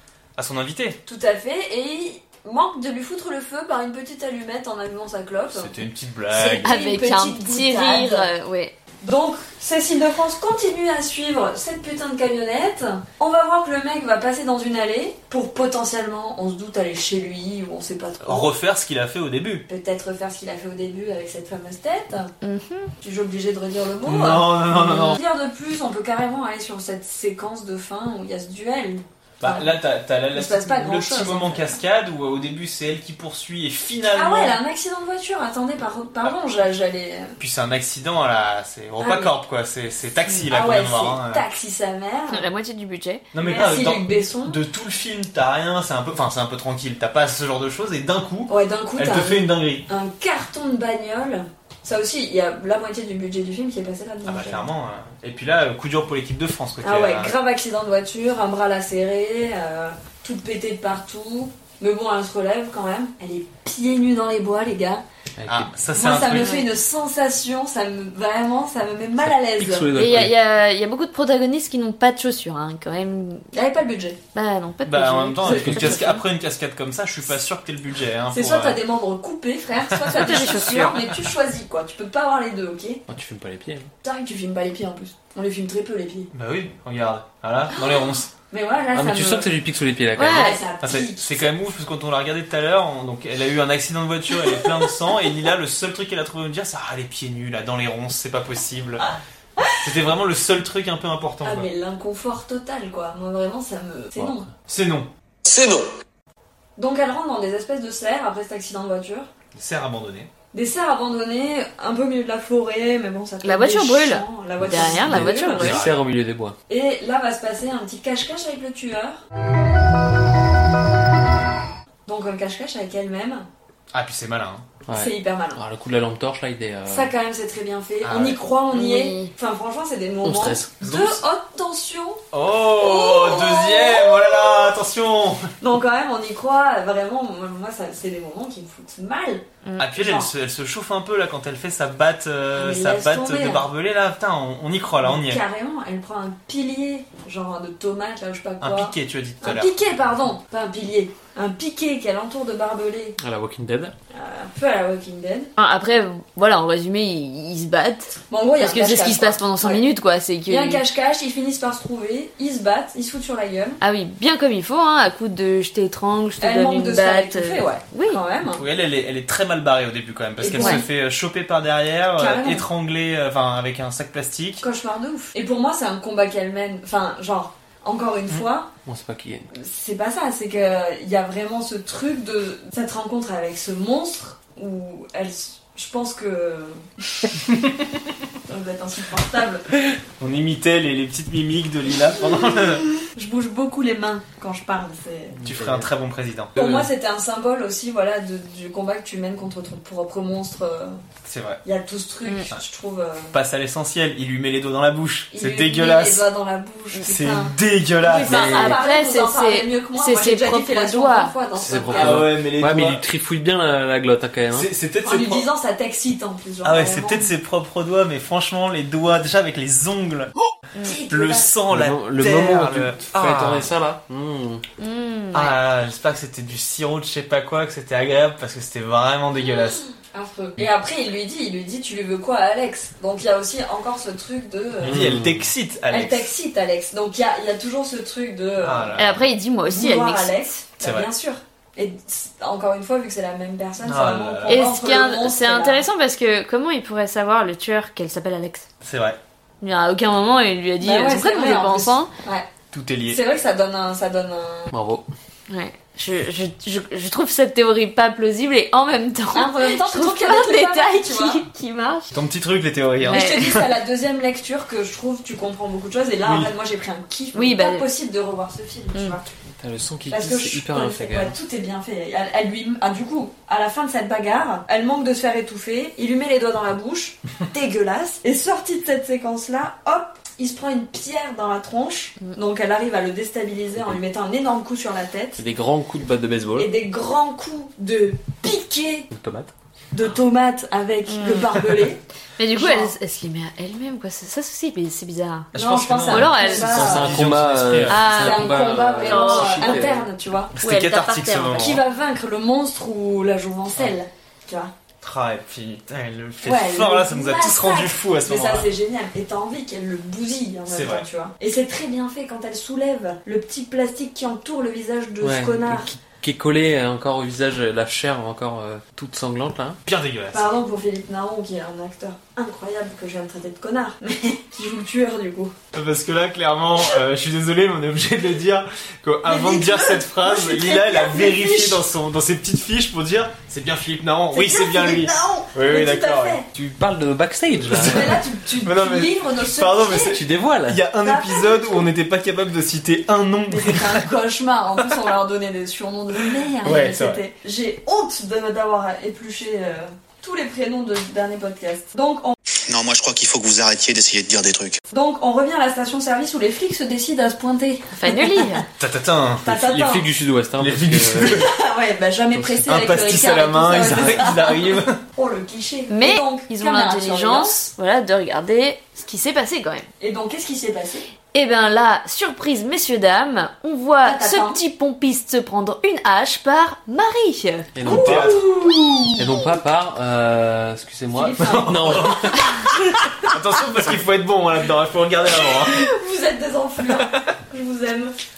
à son invité. Tout à fait, et il manque de lui foutre le feu par une petite allumette en allumant sa clope. C'était une petite blague. Une Avec un petite petit boutade. rire. euh, ouais. Donc, Cécile de France continue à suivre cette putain de camionnette. On va voir que le mec va passer dans une allée pour potentiellement, on se doute, aller chez lui ou on sait pas trop. Refaire ce qu'il a fait au début. Peut-être faire ce qu'il a fait au début avec cette fameuse tête. Mhm. Je suis obligée de redire le mot. Non, non, non, non, non. Dire de plus, on peut carrément aller sur cette séquence de fin où il y a ce duel. Bah, là, t'as, t'as la- Il la- se passe pas le grand-chose, petit en moment fait. cascade où euh, au début c'est elle qui poursuit et finalement. Ah ouais, elle a un accident de voiture. Attendez, par- pardon, j'a- j'allais. Puis c'est un accident là, c'est Europacorp quoi, c'est, c'est taxi là Ah quand ouais, même. hein. c'est taxi sa mère. La moitié du budget. Non mais pas Merci dans- Luc Besson. de tout le film, t'as rien, c'est un peu, enfin c'est un peu tranquille, t'as pas ce genre de choses et d'un coup, Ouais, d'un coup, elle t'as te fait une dinguerie. un carton de bagnole. Ça aussi, il y a la moitié du budget du film qui est passé là-dedans. Ah bah clairement. hein. Et puis là, euh, coup dur pour l'équipe de France quoi. Ah qui a- ouais, grave accident de voiture, un bras lacéré, euh, toute pétée de partout. Mais bon, elle se relève quand même. Elle est pieds nus dans les bois, les gars. Avec Ah, ça c'est Moi, un ça truc. me fait une sensation, ça me vraiment, ça me met mal à des pics sous les l'aise. doigts Et il y, a- de il y a- il y a beaucoup de protagonistes qui n'ont pas de chaussures, hein, quand même. Elle avait pas le budget. Bah non, pas de Bah budget. en même temps, Pas de avec une chaussures. cascade- après une cascade comme ça, je suis pas sûr que t'aies le budget. Hein, C'est pour, soit t'as euh, des membres coupés, frère, soit t'as des chaussures, mais tu choisis quoi. Tu peux pas avoir les deux, ok couilles. Ah, tu fumes pas les pieds. hein. Putain, tu filmes pas les pieds en plus. On les filme très peu les pieds. Bah oui, regarde, voilà, dans les ronces. Mais voilà, là, Ah, ça mais tu me... sens que ça lui pique sous les pieds là quand Ouais. même. Ouais, ça Ah, c'est pique. c'est quand même ouf parce que quand on l'a regardé tout à l'heure, on- donc elle a eu un accident de voiture, elle est pleine de sang et Lila le seul truc qu'elle a trouvé à me dire c'est ah les pieds nus là dans les ronces c'est pas possible. C'était vraiment le seul truc un peu important. Ah quoi. mais l'inconfort total quoi, moi vraiment ça me... C'est Ouais. non. C'est non, C'est non. Donc elle rentre dans des espèces de serres après cet accident de voiture. serre abandonné. Des serres abandonnées, un peu au milieu de la forêt, mais bon ça fait La voiture des brûle. champs. La voiture Derrière, la brûle. voiture Des brûle. Ouais. serres au milieu des bois. Et là va se passer un petit cache-cache avec le tueur. Donc un cache-cache avec elle-même, Ah puis c'est malin. hein. Ouais. c'est hyper malin. Ah, le coup de la lampe torche là, il est. euh, Ça quand même c'est très bien fait, Ah on ouais. y croit, on y Oui. est. Enfin franchement c'est des On moments stresse. de haute tension. Oh, Oh deuxième, voilà là, attention. Donc quand même on y croit, vraiment moi moi, ça c'est des moments qui me foutent mal. Ah puis elle, elle, se, elle se chauffe un peu là quand elle fait sa batte, euh, Ah, Mm. mais sa laisse batte tomber, de hein. barbelé là, putain on, on y croit là, on y est. Carrément, elle prend un pilier, genre de tomate, là, ou je sais pas Un quoi. piquet tu as dit tout à Un l'heure. piquet, pardon, pas un pilier. Un piquet qu'elle entoure de barbelés, À la Walking Dead. un peu à la Walking Dead. Enfin, Après, voilà, en résumé, ils, ils se battent. Bon, en gros, il y a Parce un que c'est ce qui cache-cache, se passe quoi. pendant 5 Ouais. minutes, quoi. C'est que. Il y a un cache-cache, ils finissent par se trouver, ils se battent, ils se foutent sur la gueule. Ah oui, bien comme il faut, hein, à coup coup de je t'étrangle, je te Elle donne manque une de se faire batte. étouffer, euh, ouais. Oui. Quand même. Oui, elle, elle est, elle est très mal barrée au début quand même, parce Et qu'elle ouais. se fait euh, choper par derrière, euh, Carrément. étranglée, euh, enfin avec un sac plastique. Cauchemar de ouf. Et pour moi, c'est un combat qu'elle mène. Enfin, genre, encore une fois, On sait pas qui gagne. c'est pas ça. C'est que il y a vraiment ce truc de cette rencontre avec ce monstre où elle. s- Je pense que. Vous êtes insupportable. On imitait les, les petites mimiques de Lila pendant le... Je bouge beaucoup les mains quand je parle. C'est. Tu ferais un très bon président. Pour moi, c'était un symbole aussi, voilà, de- du combat que tu mènes contre ton propre monstre. euh, C'est vrai. Il y a tout ce truc, Mm. je trouve. euh, Passe à l'essentiel, il lui met les doigts dans la bouche. il C'est lui met Les dégueulasse. doigts dans la bouche. C'est putain. dégueulasse. Enfin, ah, bah, mais- à part Après, vous en c'est- parlez c'est- mieux que moi. c'est Moi, ses j'ai déjà dit propres fellation doigts. plein de fois dans ce C'est ses podcast. propres Ah ouais, mais les Ouais, mais doigts- il lui trifouille bien la, la glotte hein, quand même. hein. C'est c'est peut-être En ses lui propres- disant, ça t'excite en plus. genre, Ah ouais, c'est vraiment. peut-être ses propres doigts, mais franchement, les doigts, déjà avec les ongles, le sang, Le la mo- le terre, moment où tu le- tu fais Ah, tourner ça là. Mmh. Mm. Ah, j'espère que c'était du sirop de je sais pas quoi, que c'était agréable, parce que c'était vraiment dégueulasse. Affreux. Et après, il lui dit, il lui dit, tu lui veux quoi, Alex Donc il y a aussi encore ce truc de. euh, Il dit, elle t'excite, Elle Alex. t'excite, Alex. Donc il y a, il y a toujours ce truc de. euh, Ah là là. hmm. Et après, il dit moi aussi, elle vouloir m'excite. Alex. C'est Bah, vrai. Bien sûr. Et c'est- encore une fois, vu que c'est la même personne, Ah c'est vraiment. là là. qu'on Et rentre ce qui est le in- monstre, c'est et la- intéressant parce que comment il pourrait savoir le tueur qu'elle s'appelle Alex C'est vrai, Il y a- À aucun moment, il lui a dit Bah ouais, c'est vrai c'est qu'on vrai, est en pas plus. ensemble. Ouais. tout est lié. C'est vrai que ça donne un. Ça donne un... Bravo. Ouais. Je, je, je, je trouve cette théorie pas plausible et en même temps, Ah, en même temps, je je trouve trouve qu'il plein y a de des trucs pas mal, détails tu vois. qui, qui marchent. Ton petit truc, les théories. hein. Mais Ouais. je te dis, c'est à la deuxième lecture que je trouve tu comprends beaucoup de choses. Et là, en Oui. fait, moi j'ai pris un kiff. Oui, pas bah- possible de revoir ce film, tu Mm. vois. Putain, le son qui Parce glisse, que c'est je hyper bien connaissais fait quand pas, même. tout est bien fait. Elle, elle lui, ah, du coup, à la fin de cette bagarre, elle manque de se faire étouffer. Il lui met les doigts dans la bouche, dégueulasse. Et sortie de cette séquence-là, hop, il se prend une pierre dans la tronche. Mm. Donc elle arrive à le déstabiliser en lui mettant un énorme coup sur la tête. C'est des grands coups de batte de baseball. Et des grands coups de piquet De tomate. de tomate avec Mm. le barbelé. Mais du coup, Genre. elle, elle se les met à elle-même quoi. Ça, ça aussi, mais c'est bizarre. Je Non, pense je que pense non. hein. à- Ou alors, elle- je C'est pense à- ça. un Vision combat. de son euh, esprit, ouais. C'est Ah, un combat euh, vraiment psychique, euh, interne, tu vois. Ouais, C'était elle tape par cathartique ce terre, en moment. Qui va vaincre le monstre ou la jouvencelle Tu vois. Ah, et puis, putain, le fait Ouais, fort le là, ça nous a tous massacre. rendus fous à ce Mais ça, moment-là. c'est génial. Et t'as envie qu'elle le bousille en C'est même vrai. temps, tu vois. Et c'est très bien fait quand elle soulève le petit plastique qui entoure le visage de ouais, ce connard. Qui, qui est collé euh, encore au visage, euh, la chair encore euh, toute sanglante là. Pire dégueulasse. Pardon pour Philippe Naron, qui est un acteur incroyable que j'aime traiter de connard, mais qui joue le tueur du coup. Parce que là, clairement, euh, je suis désolé, mais on est obligé de le dire. Qu'avant Mais de dire dites-le, cette phrase, moi, je suis Lila, très elle a fière de mes vérifié fiches. dans, son, dans ses petites fiches pour dire c'est bien Philippe Naran, oui, c'est bien Philippe lui. Naron Oui, Mais oui, tout à d'accord. fait. oui. Tu parles de backstage là. Mais là, tu, tu, Mais non, tu mais- livres nos secrets. Pardon, mais c'est- tu dévoiles. il y a un Ça va épisode où on n'était pas capable de citer un nom. Mais c'était un cauchemar. En plus, on leur donnait des surnoms de merde. Ouais, Mais c'est vrai. c'était- J'ai honte de- d'avoir épluché euh, tous les prénoms de ce dernier podcast. Donc on, Non, moi je crois qu'il faut que vous arrêtiez d'essayer de dire des trucs. donc, on revient à la station-service où les flics se décident à se pointer. Fanoli Tatatin. Tatatin. Les flics du sud-ouest. Hein, Les parce flics que- du Sud-Ouest. Ah ouais, bah jamais pressé Un avec le pastis Ricard à la et tout ça, main, ouais, ils c'est arrêtent, ça. ils arrivent. Oh le cliché. Mais Et donc, ils ont caméra l'intelligence, voilà, de regarder ce qui s'est passé quand même. surveillance. Et donc, qu'est-ce qui s'est passé Et Eh bien là, surprise messieurs dames, on voit Tatatin. ce petit pompiste se prendre une hache par Marie. Et non, pas, et non pas par. euh, Excusez-moi. Philippe Naron. non, Attention, parce qu'il faut être bon hein, là-dedans, il faut regarder avant. hein. Vous êtes des enflures. Je vous aime.